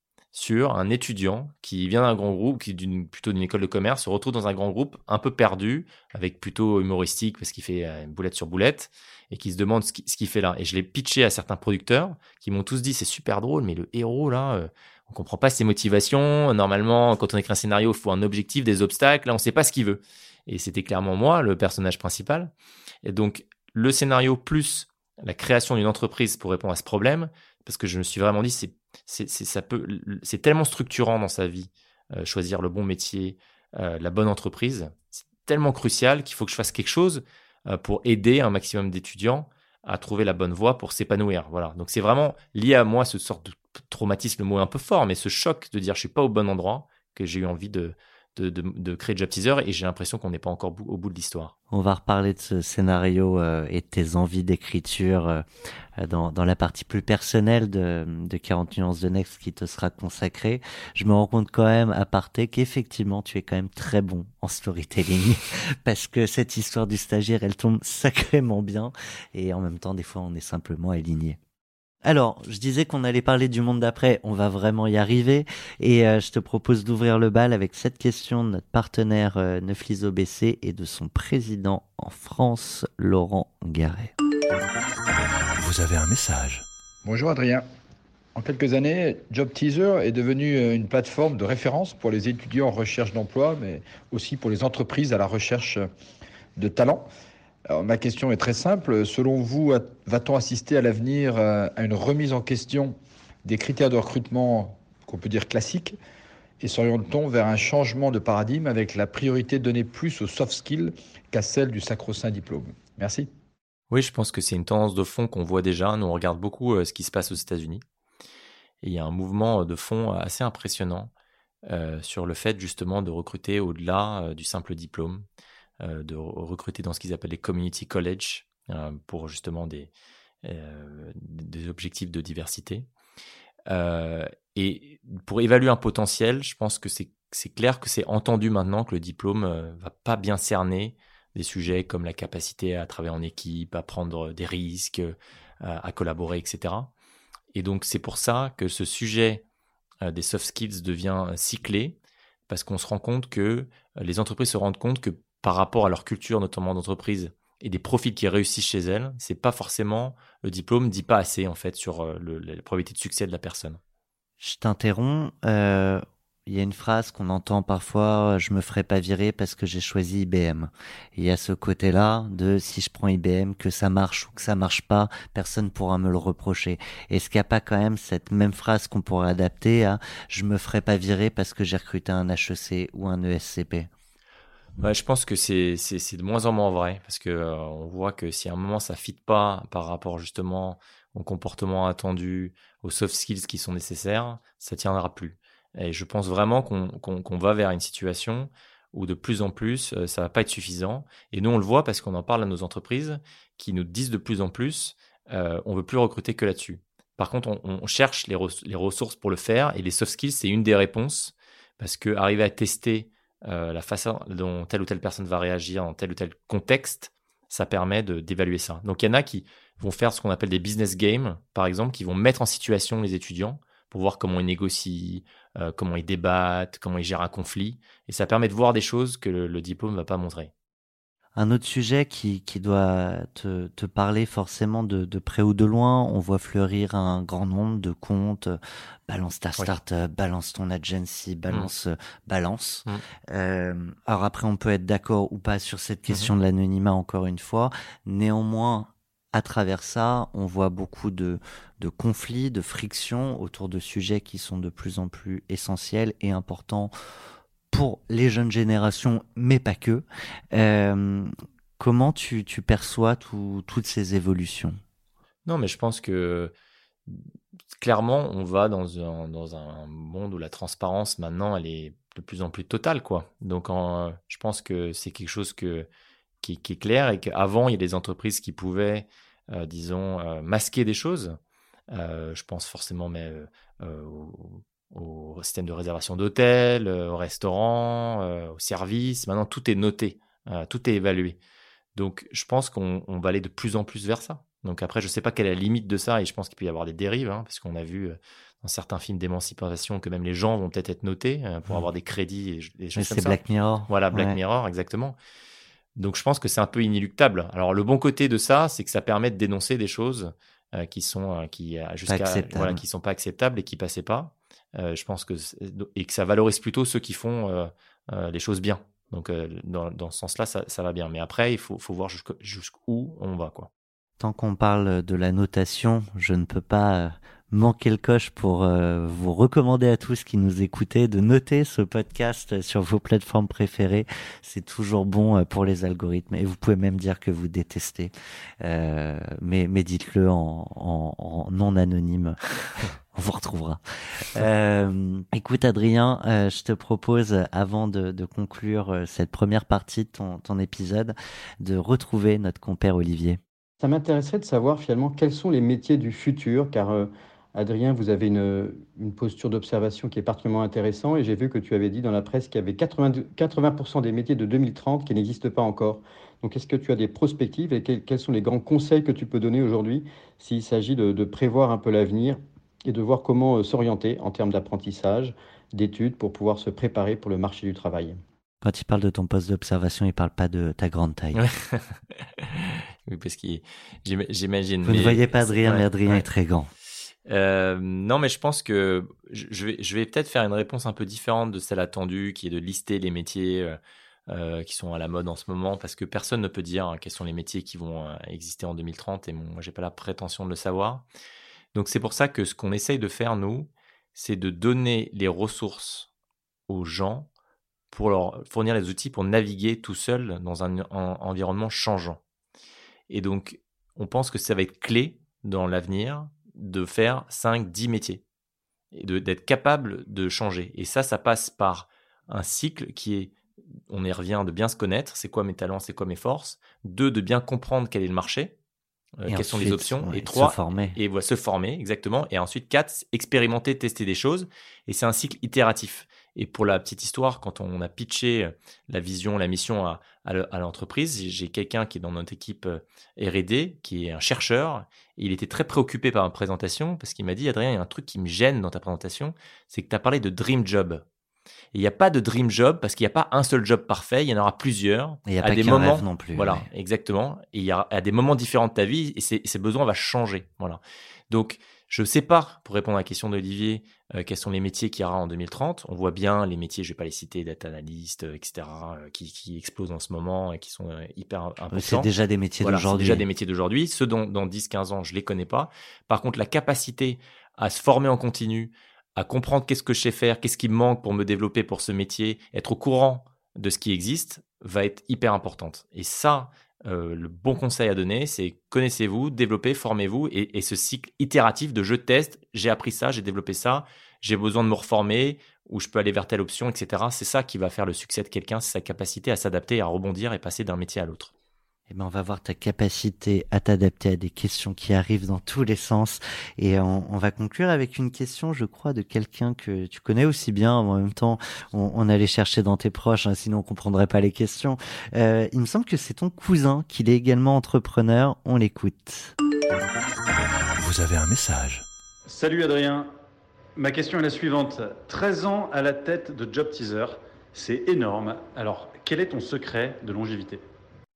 sur un étudiant qui vient d'un grand groupe, qui d'une plutôt d'une école de commerce, se retrouve dans un grand groupe un peu perdu, avec plutôt humoristique parce qu'il fait euh, boulette sur boulette, et qui se demande ce qu'il fait là. Et je l'ai pitché à certains producteurs qui m'ont tous dit c'est super drôle, mais le héros là, euh, on comprend pas ses motivations. Normalement, quand on écrit un scénario, il faut un objectif, des obstacles. Là, on sait pas ce qu'il veut. Et c'était clairement moi, le personnage principal. Et donc, le scénario plus la création d'une entreprise pour répondre à ce problème, parce que je me suis vraiment dit, c'est, c'est, ça peut, c'est tellement structurant dans sa vie, euh, choisir le bon métier, euh, la bonne entreprise, c'est tellement crucial qu'il faut que je fasse quelque chose euh, pour aider un maximum d'étudiants à trouver la bonne voie pour s'épanouir. Voilà. Donc c'est vraiment lié à moi ce sorte de traumatisme, le mot un peu fort, mais ce choc de dire je suis pas au bon endroit que j'ai eu envie de, de, créer Job Teaser et j'ai l'impression qu'on n'est pas encore au bout de l'histoire. On va reparler de ce scénario euh, et de tes envies d'écriture euh, dans, dans, la partie plus personnelle de, de 40 nuances de Next qui te sera consacrée. Je me rends compte quand même à parté qu'effectivement tu es quand même très bon en storytelling parce que cette histoire du stagiaire elle tombe sacrément bien et en même temps des fois on est simplement aligné. Alors, je disais qu'on allait parler du monde d'après, on va vraiment y arriver, et euh, je te propose d'ouvrir le bal avec cette question de notre partenaire euh, Neuflis OBC et de son président en France, Laurent Garret. Vous avez un message. Bonjour Adrien. En quelques années, Job Teaser est devenu euh, une plateforme de référence pour les étudiants en recherche d'emploi, mais aussi pour les entreprises à la recherche de talents ma question est très simple. Selon vous, va-t-on assister à l'avenir euh, à une remise en question des critères de recrutement qu'on peut dire classiques? Et s'oriente-t-on vers un changement de paradigme avec la priorité donnée plus aux soft skills qu'à celle du sacro-saint diplôme? Merci. Oui, je pense que c'est une tendance de fond qu'on voit déjà. Nous, on regarde beaucoup euh, ce qui se passe aux États-Unis. Il y a un mouvement de fond assez impressionnant euh, sur le fait justement de recruter au-delà du simple diplôme. Euh, de recruter dans ce qu'ils appellent les community college euh, pour justement des, euh, des objectifs de diversité. et pour évaluer un potentiel, je pense que c'est clair que c'est entendu maintenant que le diplôme va pas bien cerner des sujets comme la capacité à travailler en équipe, à prendre des risques, à collaborer, etc. Et donc c'est pour ça que ce sujet des soft skills devient cyclé, parce qu'on se rend compte que les entreprises se rendent compte que par rapport à leur culture, notamment d'entreprise, et des profils qui réussissent chez elles, c'est pas forcément le diplôme dit pas assez en fait sur euh, la probabilité de succès de la personne. Je t'interromps. Euh, il y a une phrase qu'on entend parfois je me ferai pas virer parce que j'ai choisi IBM. il y a ce côté-là de si je prends IBM, que ça marche ou que ça marche pas, personne pourra me le reprocher. Est-ce qu'il n'y a pas quand même cette même phrase qu'on pourrait adapter à je me ferai pas virer parce que j'ai recruté un HEC ou un ESCP je pense que c'est de moins en moins vrai parce que euh, on voit que si à un moment ça fit pas par rapport justement au comportement attendu, aux soft skills qui sont nécessaires, ça tiendra plus. Et je pense vraiment qu'on va vers une situation où de plus en plus euh, ça va pas être suffisant. Et nous on le voit parce qu'on en parle à nos entreprises qui nous disent de plus en plus euh, on veut plus recruter que là-dessus. Par contre, on, cherche les, les ressources pour le faire et les soft skills c'est une des réponses parce que arriver à tester euh, la façon dont telle ou telle personne va réagir dans tel ou tel contexte, ça permet d'évaluer ça. Donc il y en a qui vont faire ce qu'on appelle des business games, par exemple, qui vont mettre en situation les étudiants pour voir comment ils négocient, euh, comment ils débattent, comment ils gèrent un conflit. Et ça permet de voir des choses que le diplôme ne va pas montrer. Un autre sujet qui, qui doit te, te parler forcément de, de, près ou de loin, on voit fleurir un grand nombre de comptes, balance ta startup, balance ton agency, mmh. balance, balance. Mmh. Euh, alors après, on peut être d'accord ou pas sur cette question mmh de l'anonymat encore une fois. Néanmoins, à travers ça, on voit beaucoup de, de conflits, de frictions autour de sujets qui sont de plus en plus essentiels et importants pour les jeunes générations, mais pas que. Euh, comment tu, perçois toutes ces évolutions? Non, mais je pense que clairement, on va dans un, monde où la transparence, maintenant, elle est de plus en plus totale, quoi. Donc, je pense que c'est quelque chose qui, est clair et qu'avant, il y a des entreprises qui pouvaient, disons, masquer des choses. je pense forcément mais, au, au, système de réservation d'hôtel, au restaurant, au service. Maintenant, tout est noté, tout est évalué. Donc, je pense qu'on va aller de plus en plus vers ça. Donc après, je ne sais pas quelle est la limite de ça, et je pense qu'il peut y avoir des dérives, hein, parce qu'on a vu dans certains films d'émancipation que même les gens vont peut-être être notés pour mmh. avoir des crédits et des choses C'est Black Mirror. Voilà, Black Mirror, exactement. Donc je pense que c'est un peu inéluctable. Alors le bon côté de ça, c'est que ça permet de dénoncer des choses qui sont qui jusqu'à voilà, qui sont pas acceptables et qui passaient pas. Je pense que et que ça valorise plutôt ceux qui font les choses bien. Donc dans, dans, ce sens-là, ça, ça, va bien. Mais après, il faut, faut voir jusqu'où on va quoi. Tant qu'on parle de la notation, je ne peux pas euh, manquer le coche pour euh, vous recommander à tous qui nous écoutez de noter ce podcast sur vos plateformes préférées. C'est toujours bon euh, pour les algorithmes et vous pouvez même dire que vous détestez. mais, mais dites-le en, en, non anonyme. On vous retrouvera. écoute Adrien, je te propose, avant de, conclure cette première partie de ton, ton épisode, de retrouver notre compère Olivier. Ça m'intéresserait de savoir finalement quels sont les métiers du futur, car euh, Adrien, vous avez une, posture d'observation qui est particulièrement intéressante, et j'ai vu que tu avais dit dans la presse qu'il y avait 80%, 80 des métiers de 2030 qui n'existent pas encore. Donc est-ce que tu as des prospectives et quels, sont les grands conseils que tu peux donner aujourd'hui s'il s'agit de, prévoir un peu l'avenir et de voir comment euh, s'orienter en termes d'apprentissage, d'études pour pouvoir se préparer pour le marché du travail? Quand il parle de ton poste d'observation, il parle pas de ta grande taille. oui, parce que j'imagine. Vous ne voyez pas Adrien, mais Adrien est très grand. Euh, non, mais je pense que je vais, peut-être faire une réponse un peu différente de celle attendue, qui est de lister les métiers euh, euh, qui sont à la mode en ce moment, parce que personne ne peut dire hein, quels sont les métiers qui vont exister en 2030, et moi, j'ai pas la prétention de le savoir. Donc, c'est pour ça que ce qu'on essaye de faire, nous, c'est de donner les ressources aux gens pour leur fournir les outils pour naviguer tout seul dans un, environnement changeant. Et donc, on pense que ça va être clé dans l'avenir de faire 5, 10 métiers et d'être capable de changer. Et ça, ça passe par un cycle qui est, on y revient, de bien se connaître, c'est quoi mes talents, c'est quoi mes forces. Deux, de bien comprendre quel est le marché, euh, quelles sont les options. et trois, se former. Et voilà, se former, exactement. Et ensuite, quatre, expérimenter, tester des choses. Et c'est un cycle itératif. Et pour la petite histoire, quand on a pitché euh, la vision, la mission à, à l'entreprise, j'ai quelqu'un qui est dans notre équipe euh, R&D, qui est un chercheur. Et il était très préoccupé par ma présentation parce qu'il m'a dit, Adrien, il y a un truc qui me gêne dans ta présentation, c'est que tu as parlé de dream job. Il n'y a pas de dream job parce qu'il n'y a pas un seul job parfait, il y en aura plusieurs. il n'y a pas des moments non plus. Voilà, exactement. Et il y a à des moments différents de ta vie et ces besoins vont changer. Voilà. Donc, je pas, pour répondre à la question d'Olivier, euh, quels sont les métiers qu'il y aura en 2030. On voit bien les métiers, je ne vais pas les citer, data analyst, euh, etc., euh, qui, qui, explosent en ce moment et qui sont hyper importants. C'est déjà des métiers d'aujourd'hui. C'est déjà des métiers d'aujourd'hui. Ceux dont dans 10-15 ans, je ne les connais pas. Par contre, la capacité à se former en continu, à comprendre qu'est-ce que je sais faire, qu'est-ce qui me manque pour me développer pour ce métier, être au courant de ce qui existe, va être hyper importante. Et ça, euh, le bon conseil à donner, c'est connaissez-vous, développez, formez-vous et, ce cycle itératif de je teste, j'ai appris ça, j'ai développé ça, j'ai besoin de me reformer ou je peux aller vers telle option, etc. C'est ça qui va faire le succès de quelqu'un, c'est sa capacité à s'adapter, à rebondir et passer d'un métier à l'autre eh ben, on va voir ta capacité à t'adapter à des questions qui arrivent dans tous les sens. Et on, va conclure avec une question, je crois, de quelqu'un que tu connais aussi bien. En même temps, on, allait chercher dans tes proches, hein, sinon on comprendrait pas les questions. Euh, il me semble que c'est ton cousin, qu'il est également entrepreneur. On l'écoute. Vous avez un message. Salut Adrien. Ma question est la suivante. 13 ans à la tête de Job Teaser, c'est énorme. Alors, quel est ton secret de longévité?